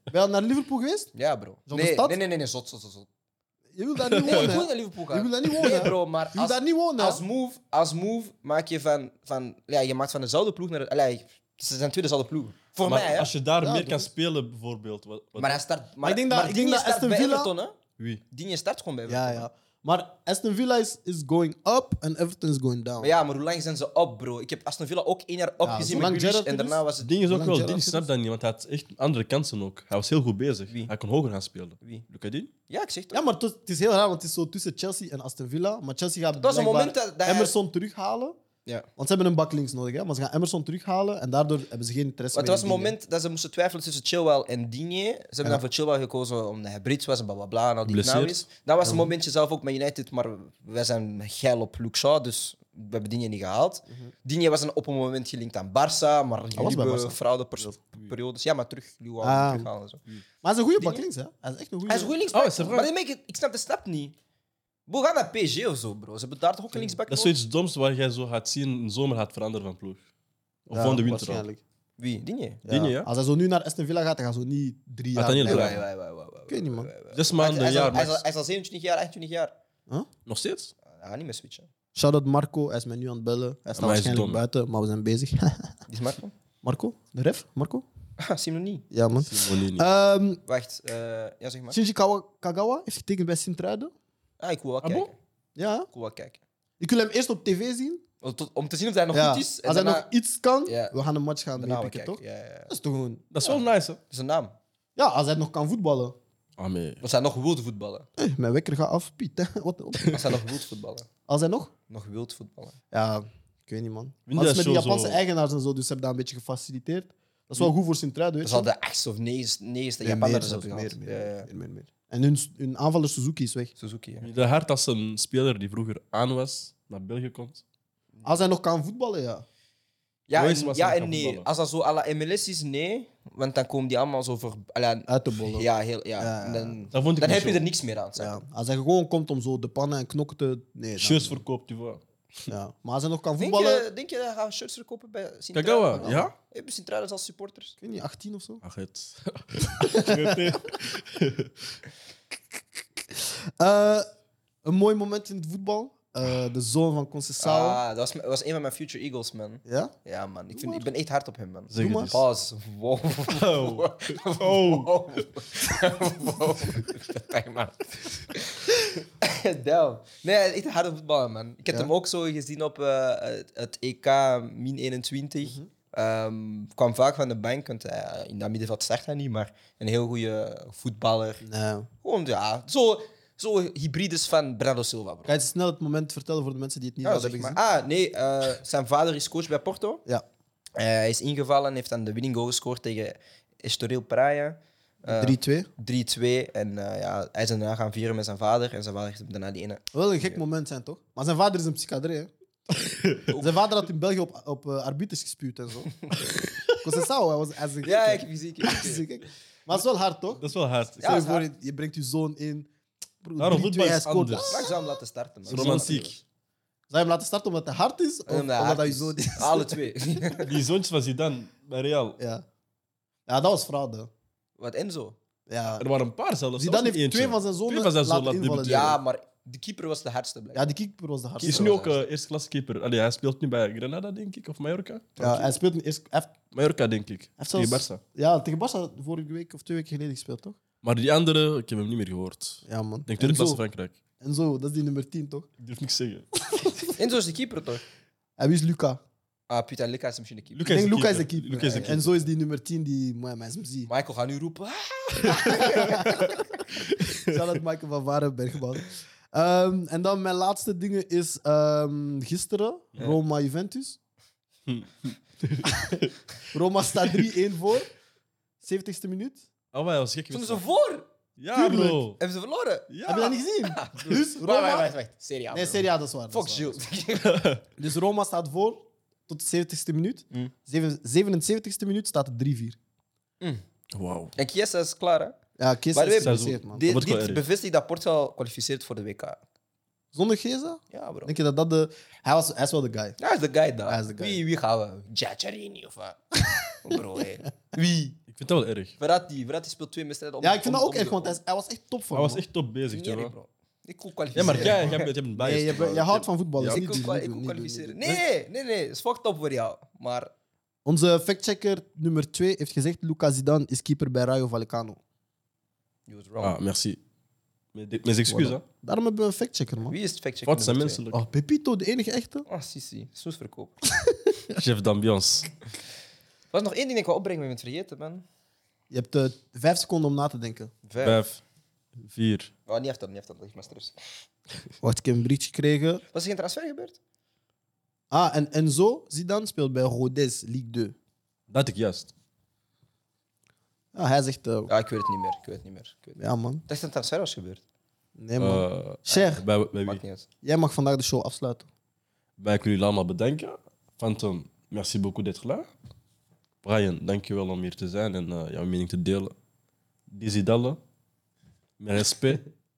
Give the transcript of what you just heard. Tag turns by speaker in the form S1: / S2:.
S1: je al naar Liverpool geweest?
S2: Ja, bro.
S1: Zo'n
S2: Nee,
S1: stad?
S2: nee, nee, nee, nee, zot, zot, zot. zot.
S1: Je wil daar niet
S2: Nee, ik
S1: wonen. hè?
S2: wil naar Liverpool gaan.
S1: Je wil daar niet wonen,
S2: Nee,
S1: hè?
S2: bro, maar
S1: Je wil
S2: als,
S1: daar niet wonen. hè?
S2: als, move, als move maak je van... van ja, je maakt van dezelfde ploeg naar... De, allee, ze zijn tweede zal de ploegen. Voor
S3: maar
S2: mij, hè.
S3: als je daar
S1: Ja,
S3: meer
S1: dat
S3: kan
S1: is-
S3: spelen, bijvoorbeeld. Wat, wat-
S2: Maar hij start... Maar,
S1: ik denk dat-
S2: maar
S1: ik denk dat
S2: Digne start
S1: Aston
S2: bij
S1: Villa-
S2: Everton, hè.
S3: Wie?
S2: Digne start gewoon bij Everton.
S1: Ja, ja. Maar Aston Villa is, is going up en Everton is going down.
S2: Maar ja, maar hoe lang zijn ze op, bro? Ik heb Aston Villa ook één jaar opgezien
S1: zolang
S2: met Grealish
S1: Gerrard
S2: en
S1: er is-
S2: daarna was
S3: Het
S2: het...
S3: ding is ook
S1: Lang
S3: wel,
S1: Gerrard
S3: Dini snapt dat niet, want hij had echt andere kansen ook. Hij was heel goed bezig.
S2: Wie?
S3: Hij kon hoger gaan spelen.
S2: Wie?
S3: Luca Dini?
S2: Ja, ik zeg toch.
S1: Ja, maar het is- het is heel raar, want het is zo tussen Chelsea en Aston Villa. Maar Chelsea gaat
S2: Dat was een
S1: blijkbaar
S2: moment dat- dat hij-
S1: Emerson terughalen.
S2: Ja.
S1: Want ze hebben een backlinks nodig, hè? maar ze gaan Emerson terughalen en daardoor hebben ze geen interesse
S2: Maar het
S1: meer
S2: was een
S1: in Digne.
S2: moment dat ze moesten twijfelen tussen Chilwell en Digne. Ze hebben
S1: Ja.
S2: dan voor Chilwell gekozen omdat hij Brits was en blablabla en al die
S3: Geblesseerd.
S2: knauwis. Dat was een momentje zelf ook met United, maar wij zijn geil op Luke Shaw, dus we hebben Digne niet gehaald. Digne was een, op een moment gelinkt aan Barça, maar jullie
S1: Mhm. bij
S2: hebben
S1: Barça.
S2: fraudeperiodes. Ja, maar terug, jullie wouden
S1: Ah.
S2: hem terughalen en zo.
S1: Maar hij is een goede
S2: Digne-
S1: backlinks, hè? Hij is echt een goede.
S2: Hij is een goede
S3: Oh, is
S2: linksback,
S3: dat waar?
S2: maar die make- ik snap de stap niet. We gaan naar PSG of zo, bro. Ze hebben daar toch ook een linksback
S3: Dat is
S2: nodig?
S3: zoiets doms waar jij zo gaat zien in de zomer gaat veranderen van ploeg. Of
S1: Ja,
S3: van de winter al.
S1: waarschijnlijk.
S2: Wie? Digne?
S1: Ja.
S3: Digne, ja?
S1: Als hij zo nu naar Aston Villa gaat, dan gaan ze niet drie jaar...
S3: Nathaniel
S2: Ja,
S3: Bravo.
S2: ja, ja, ja, ja, ja, ja.
S1: Ik weet niet, man.
S3: Zes maanden,
S2: Hij
S3: een
S2: is al-
S3: jaar
S2: hij is al-
S3: max.
S2: hij is al 27 jaar, 28 jaar. Ah,
S3: Nog steeds?
S2: Hij gaat niet meer switchen.
S1: Shout-out Marco, hij is mij nu aan het bellen. Hij staat
S3: Maar hij is
S1: waarschijnlijk
S3: dom, hè?
S1: buiten, maar we zijn bezig.
S2: Die is Marco?
S1: Marco? De ref? Marco?
S2: Ah, zie hem nog niet.
S1: Ja, man.
S3: Simoni niet.
S1: Ehm
S2: Wacht, eh, ja zeg maar.
S1: Shinji Kawa- Kagawa heeft getekend bij Sint-Truiden.
S2: Ah, ik wil wel
S3: Ah, bon?
S2: kijken.
S1: Ja, hè?
S2: Ik wil wel kijken.
S1: ik wil hem eerst op tv zien.
S2: Om te- Om te zien of hij nog
S1: Ja.
S2: goed is. En
S1: Als hij
S2: daarna,
S1: nog iets kan,
S2: Ja.
S1: we gaan een match gaan
S2: daarna wel
S1: meepikken,
S2: kijken.
S1: toch?
S2: Ja, ja, ja.
S1: Dat is toch gewoon...
S3: Dat is wel nice, hè?
S2: Dat is een naam.
S1: Ja, als hij nog kan voetballen.
S3: Ah, nee.
S2: Als hij nog wilt voetballen.
S1: Eh, mijn wekker gaat af, Piet. hè. Wat de op-
S2: Als hij nog wilt voetballen.
S1: Als hij nog...
S2: Nog wilt voetballen.
S1: Ja, ik weet niet, man.
S3: Vind
S1: Als
S3: dat
S1: met die
S3: zo-
S1: Japanse
S3: zo-
S1: eigenaars en zo, dus ze hebben dat een beetje gefaciliteerd. Dat is wel goed voor Sint-Truiden,
S2: Dat
S1: weet
S2: is al
S1: je.
S2: de achtste of negende negende
S1: Nee,
S2: Japaner
S1: Hm. meer
S2: dat
S1: zelfs,
S2: ze
S1: meer,
S2: gehad.
S1: meer,
S2: Ja, ja.
S1: meer, meer, meer. En hun, hun aanvaller Suzuki is weg.
S2: Suzuki, ja.
S3: De hart als een speler die vroeger aan was, naar België komt.
S1: Als hij nog kan voetballen, ja.
S2: Ja,
S3: Royce
S2: en,
S3: was
S2: ja
S3: aan het
S2: en
S3: gaan
S2: nee.
S3: voetballen.
S2: Als dat zo à la MLS is, nee. Want dan komen die allemaal zo voor... à la-
S1: Uit de bollen.
S2: Ja, heel... Ja.
S1: Ja, ja.
S2: En Dan,
S3: Dat vond ik
S2: dan
S3: niet
S2: heb je
S3: zo.
S2: er niks meer aan. snap je?
S1: Ja, als hij gewoon komt om zo de pannen en knokken te... Nee, dan-
S3: Shirts verkoopt, tu vois.
S1: Ja. Maar als hij nog kan
S2: Denk
S1: voetballen...
S2: je, denk je dat hij gaat shirts verkopen bij Sint-Truiden?
S3: Kagawa, ja?
S2: Hebben Sint-Truiden als supporters?
S1: Ik weet niet, 18 of zo?
S3: Ach, het.
S1: Eh, een mooi moment in het voetbal. Eh, de zoon van Concessao.
S2: Ah, dat was, m- was een van mijn future Eagles, man.
S1: Ja?
S2: Ja, man. Ik, vind, ik ben echt hard op hem, man.
S1: Doe
S3: Zeg het
S1: maar.
S3: eens.
S2: Pause. Wow.
S3: Dus- Oh.
S2: Wow. Wow. Kijk maar. Damn. Nee, hij is echt hard op voetbal, man. Ik heb
S1: Ja?
S2: hem ook zo gezien op eh, het, het EK min 21.
S1: Mhm.
S2: Ehm, kwam vaak van de bank, want hij- in dat middenveld start hij niet, maar een heel goede voetballer.
S1: Nee.
S2: Gewoon, ja, zo, zo hybrides van Bernardo Silva, bro.
S1: Kan je snel het moment vertellen voor de mensen die het niet
S2: Ja,
S1: hadden
S2: zeg maar.
S1: gezien?
S2: Ah, nee, eh, zijn vader is coach bij Porto.
S1: Ja,
S2: Eh, hij is ingevallen en heeft dan de winning goal gescoord tegen Estoril Praia. Eh,
S1: 3-2.
S2: 3-2. En eh, ja, hij is hem daarna gaan vieren met zijn vader. En zijn vader heeft hem daarna die ene...
S1: Wel een gek moment zijn, toch? Maar zijn vader is een psychiater, hè? zijn vader had in België op, op eh, arbiters gespuwd en zo. Concessao, hij was hij is een gek.
S2: Ja,
S1: hè.
S2: ik fysiek.
S1: Hij is een gek. Maar het is wel hard, toch?
S3: Dat is wel hard.
S1: Stel je
S2: is
S1: voor,
S2: hard.
S1: je- je brengt je zoon in. Broer,
S3: Daarom,
S1: 3-2,
S3: voetbal
S1: hij
S3: is
S1: scoort.
S3: anders.
S1: Ah,
S2: Mag ze hem laten starten, man.
S3: Romantiek.
S1: Zou je hem laten starten omdat hij hard is? Of
S2: Omdat hij
S1: omdat
S2: hard
S1: hij je
S2: is.
S1: zoon is?
S2: Alle twee.
S3: Die zoontjes van Zidane bij Real.
S1: Ja. ja, dat was fraude.
S2: Wat Enzo?
S1: Ja.
S3: Er waren een paar zelfs.
S1: Zidane
S3: zelfs
S1: heeft
S3: niet
S1: twee
S3: eentje.
S1: van zijn zonen
S3: Twee van zijn
S1: laten
S3: zonen
S1: invallen.
S3: debuteren.
S2: Ja, maar de keeper was de hardste, blijkbaar.
S1: Ja, die keeper was de
S3: Die is
S1: hardste.
S3: nu ook eh eerste klasse keeper. Allee, hij speelt nu bij Granada, denk ik, of Mallorca.
S1: Ja, hij speelt een eerste... hij heeft-
S3: Mallorca, denk ik.
S1: heeft
S3: Tegen
S1: zelfs-
S3: Barca.
S1: Ja, tegen Barca vorige week of twee weken geleden gespeeld, toch?
S3: Maar die andere, ik heb hem niet meer gehoord. Ik
S1: Ja, man.
S3: denk
S1: En
S3: tweede klasse
S1: zo-
S3: Frankrijk.
S1: En zo, dat is die nummer 10, toch?
S3: Ik durf niks zeggen.
S2: Enzo is de keeper, toch?
S1: En wie is Luca?
S2: Ah, Pieter Luca is misschien de keeper.
S1: Ik denk Luca is de keeper.
S3: Luca is de keeper.
S1: En zo is die nummer 10 die mooi mij zie.
S2: Michael gaat nu roepen. "Ah,
S1: Shout out Michael van Warenberg, man. Ehm, en dan mijn laatste dingen is ehm, gisteren Roma Juventus. Roma staat 3-1 voor. 70ste minuut.
S3: Oh, maar hij was gek.
S2: Stonden ze voor?
S3: Ja, bro.
S2: Hebben ze verloren?
S3: Ja.
S1: Heb je dat niet gezien? Dus
S2: Wacht, wacht,
S1: Roma.
S2: wacht. wacht. Serie A.
S1: Nee,
S2: bro.
S1: Serie A, dat is waar. dat
S2: Fuck
S1: is waar.
S2: Gilles.
S1: Dus Roma staat voor tot de 70ste minuut.
S2: Mm.
S1: Zeven- 77ste minuut staat het 3-4.
S3: Wauw.
S2: En Chiesa is klaar, hè?
S1: Ja, Kees
S2: By the
S1: is
S2: way,
S1: geblesseerd, man.
S3: die-
S2: Dit,
S3: wordt wel
S2: dit
S3: erg.
S2: bevestigt dat Portugal kwalificeert voor de WK.
S1: Zonder Geza?
S2: Ja, bro.
S1: Denk je dat dat de... Hij, was, hij is wel de guy.
S2: Hij is de guy daar.
S1: Hij is de guy.
S2: Wie, wie gaan we? Giaccherini of wat? bro, hé. Wie?
S3: Ik vind dat wel erg.
S2: Verratti. Verratti speelt twee wedstrijden om
S1: Ja, ik vind
S2: om-
S1: dat ook
S2: om-
S1: erg, want
S2: om-
S1: hij, is- hij was echt top voor
S3: Hij was echt top bezig,
S2: Nee,
S3: joh.
S2: bro. Ik kon
S3: Ja,
S2: kwalificeren.
S3: maar jij, jij bent, jij bent biased.
S1: Nee, je,
S3: bro.
S1: je houdt van voetbal.
S3: Ja.
S1: dus
S2: Ik
S1: niet
S2: kon
S1: doen,
S2: kwa-
S1: niet
S2: ik
S1: doen,
S2: kon
S1: niet doen, niet
S2: kwalificeren.
S1: doen.
S2: Nee, nee, nee. Het is fucked up voor jou. Maar
S1: Onze factchecker nummer 2 heeft gezegd: Luca Zidane is keeper bij Rayo Vallecano.
S2: You was wrong.
S3: Ah, merci. Mijn mijn excuus, hè.
S1: Daarom hebben we een factchecker, man.
S2: Wie is het factcheck?
S3: Wat zijn
S2: nummer twee?
S3: menselijk.
S1: Oh, Pepito, de enige echte.
S2: Ah, Sissi. Snoesverkoper.
S3: Chef d'ambiance.
S2: Er was nog één ding dat ik wil opbrengen, maar ik ben het vergeten, man.
S1: Je hebt eh, vijf seconden om na te denken.
S2: Vijf.
S3: Vijf, vier.
S2: Oh, niet heeft dat, niet heeft dat. Dat is maar stress.
S1: Wacht, ik heb een berichtje gekregen.
S2: Was er geen transfer gebeurd?
S1: Ah, en Enzo Zidane speelt bij Rodez, Ligue 2.
S3: Dat ik juist.
S1: Ja, hij zegt: eh,
S2: Ja, ik weet het niet meer. Ik weet het niet meer. Ik weet het niet.
S1: Ja, man.
S2: Ik dacht dat een transfer was gebeurd.
S1: Nee, man.
S3: Eh,
S1: Cher,
S3: bij, bij wie?
S2: Maakt niet uit.
S1: jij mag vandaag de show afsluiten.
S3: Wij kunnen jullie allemaal bedanken. Phantom, merci beaucoup d'être là. Brian, dankjewel om hier te zijn en eh, jouw mening te delen. Dizzy Dalle, mijn respect.